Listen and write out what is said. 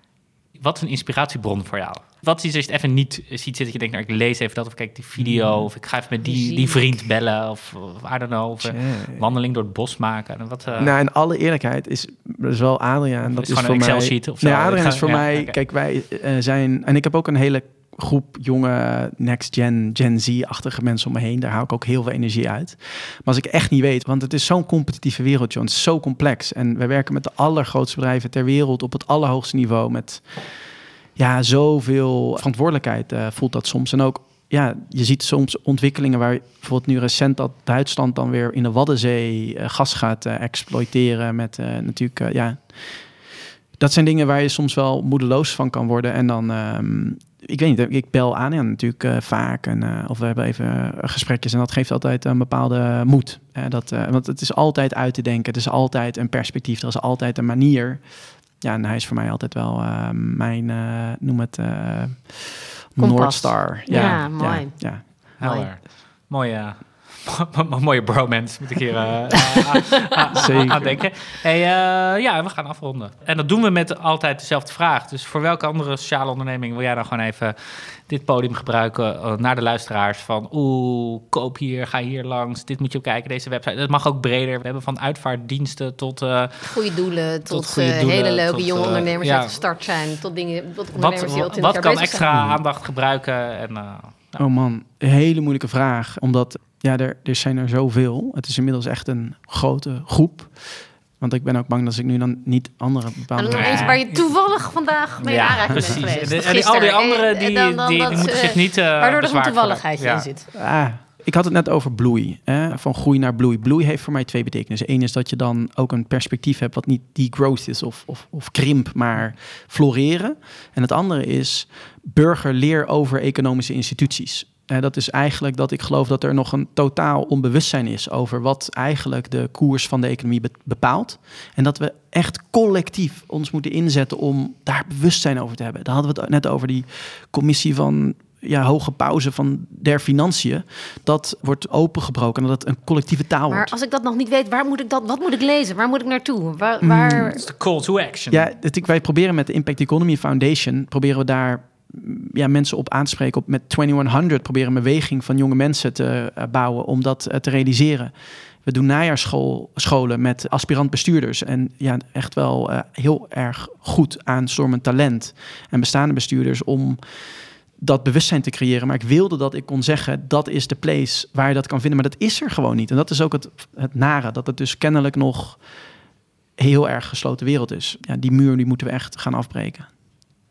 wat is een inspiratiebron voor jou? Wat is als je het even niet ziet zitten, dat je denkt, nou, ik lees even dat, of kijk die video, hmm. of ik ga even met die, die vriend bellen, of, of I don't know, of wandeling door het bos maken. En wat, uh... Nou, in alle eerlijkheid is, is wel Adriaan. Dat is, is voor een Excel sheet of zo. Nee, Adriaan is voor mij, kijk, wij uh, zijn, en ik heb ook een hele groep jonge next gen, Gen Z-achtige mensen om me heen. Daar haal ik ook heel veel energie uit. Maar als ik echt niet weet, want het is zo'n competitieve wereld, John. Het is zo complex. En we werken met de allergrootste bedrijven ter wereld op het allerhoogste niveau. Met ja, zoveel verantwoordelijkheid uh, voelt dat soms. En ook, ja, je ziet soms ontwikkelingen waar bijvoorbeeld nu recent dat Duitsland dan weer in de Waddenzee uh, gas gaat uh, exploiteren met natuurlijk, ja, dat zijn dingen waar je soms wel moedeloos van kan worden. En dan, um, ik weet niet, ik bel aan ja, natuurlijk uh, vaak. En, uh, of we hebben even gesprekjes en dat geeft altijd een bepaalde moed. dat, uh, want het is altijd uit te denken. Het is altijd een perspectief. Er is altijd een manier ja, en hij is voor mij altijd wel uh, mijn, uh, noem het, uh, Noordstar. Ja, ja, mooi. Ja, ja. Mooi. Mooie mooie bromance, moet ik hier uh, aan denken. Hey, uh, ja, we gaan afronden. En dat doen we met altijd dezelfde vraag. Dus voor welke andere sociale onderneming wil jij dan gewoon even dit podium gebruiken uh, naar de luisteraars? Van, oeh, koop hier, ga hier langs, dit moet je kijken, deze website. Dat mag ook breder. We hebben van uitvaartdiensten tot... goede doelen, tot, tot goede doelen, hele leuke jonge ondernemers die gestart zijn, tot dingen, tot ondernemers wat, die al Wat kan extra aandacht gebruiken? En, Oh man, een hele moeilijke vraag. Omdat ja, er, er zijn er zoveel. Het is inmiddels echt een grote groep. Want ik ben ook bang dat ik nu dan niet andere bepaalde... En nog waar je toevallig vandaag mee ja, aanraking bent geweest. En, al die anderen, die, dan, dan die, die, moeten zich niet uh, Waardoor er een toevalligheid in zit. Ah, ik had het net over bloei. Hè? Van groei naar bloei. Bloei heeft voor mij twee betekenissen. Eén is dat je dan ook een perspectief hebt wat niet die growth is of, of, of krimp, maar floreren. En het andere is burger leer over economische instituties. Uh, dat is eigenlijk dat ik geloof dat er nog een totaal onbewustzijn is over wat eigenlijk de koers van de economie bepaalt. En dat we echt collectief ons moeten inzetten om daar bewustzijn over te hebben. Daar hadden we het net over die commissie van ja, hoge pauze van der financiën. Dat wordt opengebroken en dat het een collectieve taal maar wordt. als ik dat nog niet weet, waar moet ik dat, wat moet ik lezen? Waar moet ik naartoe? Waar, mm. waar... is de call to action. Ja, het, wij proberen met de Impact Economy Foundation, proberen we daar ja, mensen op aanspreken. Op, met 2100 proberen een beweging van jonge mensen te uh, bouwen om dat uh, te realiseren. We doen najaarscholen met aspirant-bestuurders. En ja, echt wel uh, heel erg goed aanstormend talent en bestaande bestuurders om dat bewustzijn te creëren. Maar ik wilde dat ik kon zeggen, dat is de place waar je dat kan vinden. Maar dat is er gewoon niet. En dat is ook het, het nare, dat het dus kennelijk nog heel erg gesloten wereld is. Ja, die muur die moeten we echt gaan afbreken.